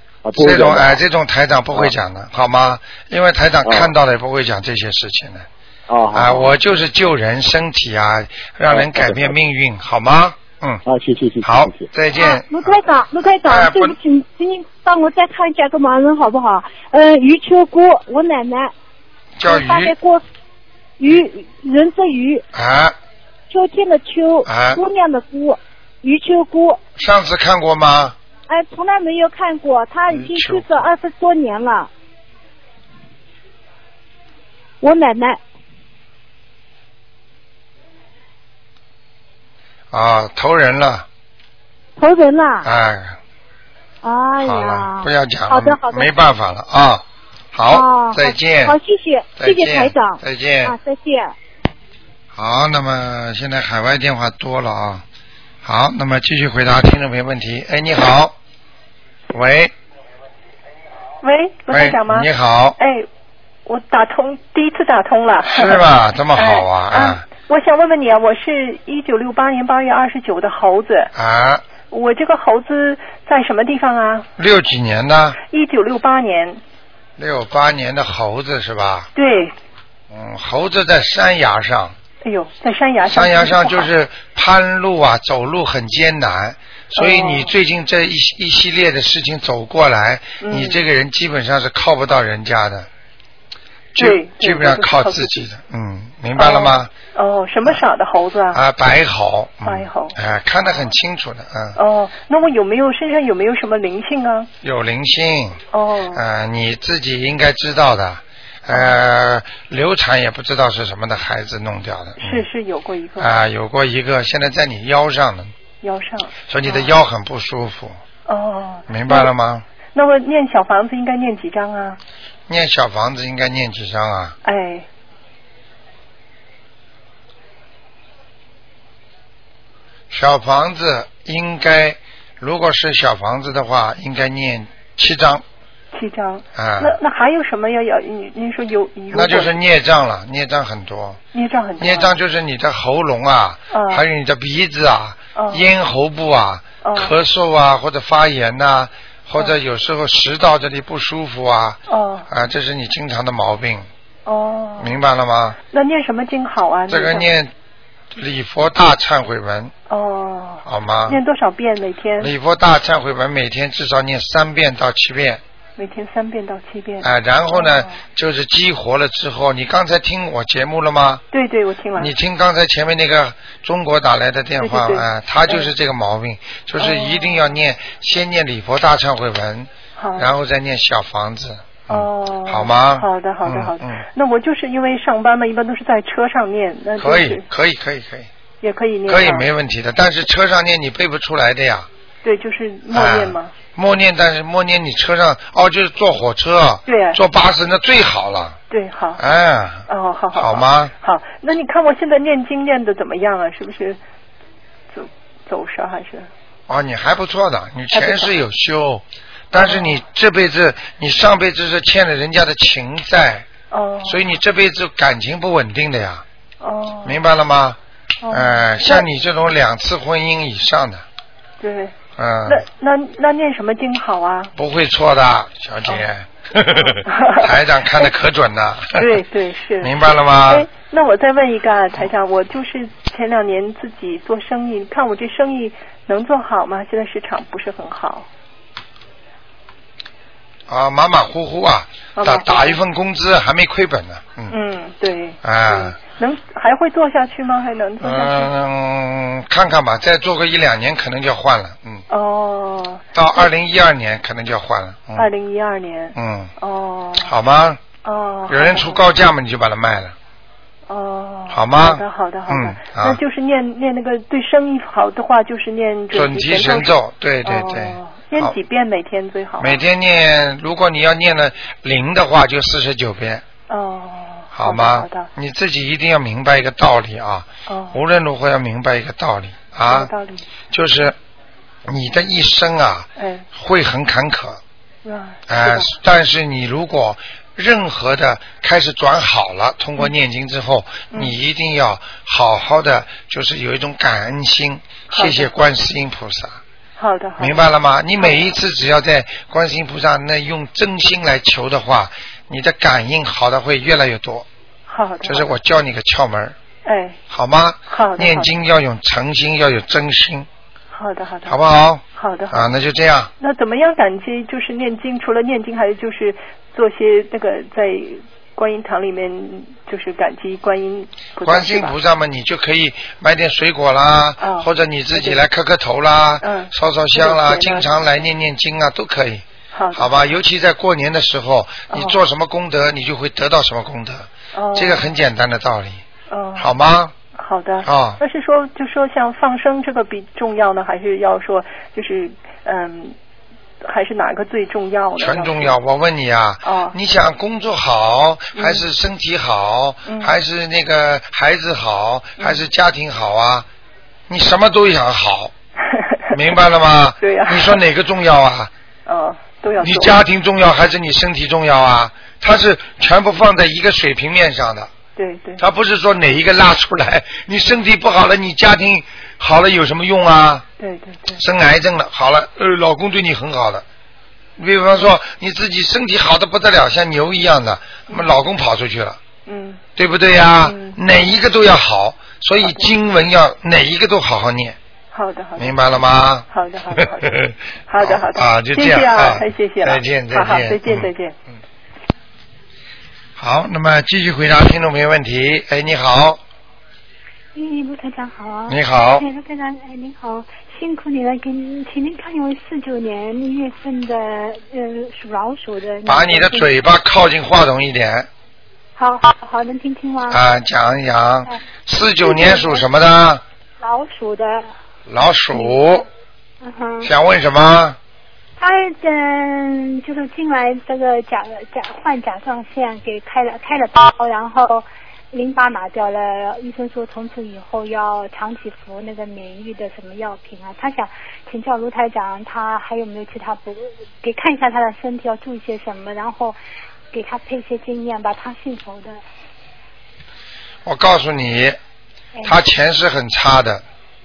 不会这种的哎，这种台长不会讲的，好吗？因为台长啊看到了也不会讲这些事情的。啊啊，好我就是救人身体啊，让人改变命运，好吗？嗯，啊，谢谢谢谢好谢谢，再啊见。卢台长，卢台哎长，对不不起，你请你帮我再看一下个盲人好不好？嗯，余秋姑，我奶奶，叫大概鱼过余人这余，啊，秋天的秋，啊姑娘的姑，余秋姑，上次看过吗？哎，从来没有看过，她已经余秋去姑世二十多年了。我奶奶，啊，投人了，投人了。哎，啊哎好呀了，，不要讲好的，好了，的，没办法了啊。好哦，再见好，，谢谢，再谢谢见台长。再见啊，再见。好，那么现在海外电话多了啊。好，那么继续回答听众朋友问题。哎，你好，喂，喂，卢台喂长吗？，你好，哎，我打通，第一次打通了。是 吧？这么好啊哎啊！我想问问你啊，我是一九六八年八月二十九的猴子，啊啊！我这个猴子在什么地方啊？六几年的？一九六八年，六八年的猴子是吧？对，嗯，猴子在山崖上，哎呦，在山崖上。山崖上就不好。是攀路啊，走路很艰难，所以哦你最近这一一系列的事情走过来，嗯你这个人基本上是靠不到人家的，就对对基本上靠自己的，嗯，明白了吗？哦，什么色的猴子啊？啊，白猴，嗯白猴哎、看得很清楚的，嗯，哦，那我有没有身上有没有什么灵性啊？有灵性，哦，呃，你自己应该知道的，呃，流产也不知道是什么的孩子弄掉的，嗯是是有过一个啊、有过一个，现在在你腰上呢，腰上。所以你的腰很不舒服，哦，明白了吗？那我念小房子应该念几张啊？念小房子应该念几张啊？哎，小房子应该，如果是小房子的话，应该念七张七张。啊、那那还有什么要要？你您说有有那就是孽障了，孽障很多，孽障很多啊。孽障就是你的喉咙啊，嗯还有你的鼻子啊，嗯咽喉部啊，嗯咳嗽啊，或者发炎呐、或者有时候食道这里不舒服啊，哦啊，这是你经常的毛病，哦，明白了吗？那念什么经好啊？这个那念礼佛大忏悔文，哦，好吗？念多少遍每天？礼佛大忏悔文每天至少念三遍到七遍，每天三遍到七遍。啊、然后呢哦，就是激活了之后，你刚才听我节目了吗？对对，我听完。你听刚才前面那个中国打来的电话，啊，嗯对对对嗯哦他就是这个毛病，就是一定要念，先念礼佛大忏悔文，好。然后再念小房子。嗯哦，好吗？好的，好的，嗯好的。嗯那我就是因为上班嘛，一般都是在车上念，那哦就可以是，可以，可以，可以，也可以念。可以，。没问题的。但是车上念你背不出来的呀，啊对，就是默念嘛。默念，但是默念你车上哦，就是坐火车，对啊坐巴士那最好了，对，好。哎，哦，好好。好吗？好，那你看我现在念经念的怎么样啊？是不是走走上还是？哦，你还不错的，你还前不错世有修，但是你这辈子，你上辈子是欠了人家的情债，哦。所以你这辈子感情不稳定的呀，哦。明白了吗？哦哎，像你这种两次婚姻以上的，对，嗯，那那那念什么经好 啊？不会错的，小哦 姐。 台长看的可准了。哎对对是。 明白了吗？哎，那我再问一个啊，台长，我就是前两年自己做生意，看我这生意能做好吗？现在市场不是很好。啊，马马虎虎啊，马马打虎虎打一份工资还没亏本呢。嗯。嗯，对。啊。能还会做下去吗？还能做下去？嗯，看看吧，再做个一两年可能就要换了，嗯，哦，到二零一二年可能就要换了，嗯二零一二年。嗯，哦好吗？哦。有人出高价嘛，你就把它卖了，哦。好吗好的，好的，好的。嗯好那就是念念那个对生意好的话，就是念准提提神咒。咒，对对哦对，念好几，遍每天最好？每。天念，如果你要念了零的话，就四十九遍，哦。好好吗好的。？你自己一定要明白一个道理啊，哦。无论如何要明白一个道理有啊，道理。就是你的一生啊哎，会很坎坷，啊，哎、是但是你如果任何的开始转好了，通过念经之后，嗯你一定要好好的，就是有一种感恩心，好谢的谢观世音菩萨，的好的，好的明白了吗？你每一次只要在观世音菩萨那用真心来求的话，你的感应好的会越来越多。好的，这是我教你个窍门儿，哎，好吗？嗯好的，念经要有诚心，要有真心，好的，好的，好不好？好的，好的。啊，那就这样。那怎么样感激？就是念经，除了念经，还有就是做些那个在观音堂里面，就是感激观音菩萨。观世音是吧菩萨嘛，你就可以买点水果啦，嗯或者你自己来磕磕头啦，嗯烧烧香啦，对对对经常来念念经啊，都可以，好的，好吧？尤其在过年的时候，你哦做什么功德，你就会得到什么功德，哦，这个很简单的道理，哦，好吗？好的。啊那是说，就说像放生这个比重要呢，还是要说就是嗯，还是哪个最重要呢？全重要。我问你啊哦，你想工作好，嗯还是身体好，嗯还是那个孩子好，嗯还是家庭好啊？你什么都想 好，明白了吗？对呀你说哪个重要啊？哦，都要你做家庭重要还是你身体重要啊？它是全部放在一个水平面上的，对对它不是说哪一个拉出来。你身体不好了，你家庭好了有什么用啊？对对对，生癌症了，好了，呃，老公对你很好的。比方说你自己身体好的不得了，像牛一样的，那么老公跑出去了，嗯，对不对呀、嗯哪一个都要好，所以经文要哪一个都好好念，好的好的。明白了吗？好 的，好的，好的，好的，好的，啊，就这谢样谢啊，太哎谢谢了，再见，再好见，好，再见，嗯再见。好，那么继续回答听众朋友问题。哎，你好，哎，卢台长好。你好哎，，卢台长，哎，您好，辛苦你了，给您，请您看一位四九年一月份的，呃，属老鼠的。把你的。嘴巴靠近话筒一点好好好，能听清吗？啊，讲一讲哎。四九年属什么的？老鼠的，老鼠，嗯哼。想问什么？他嗯，就是进来这个甲甲换甲状腺，给开了开了刀，然后淋巴拿掉了，医生说从此以后要长期服那个免疫的什么药品啊。他想请教卢台长，他还有没有其他不给看一下他的身体要注意些什么，然后给他配些经验吧，他信佛的。我告诉你，哎、他前世很差的，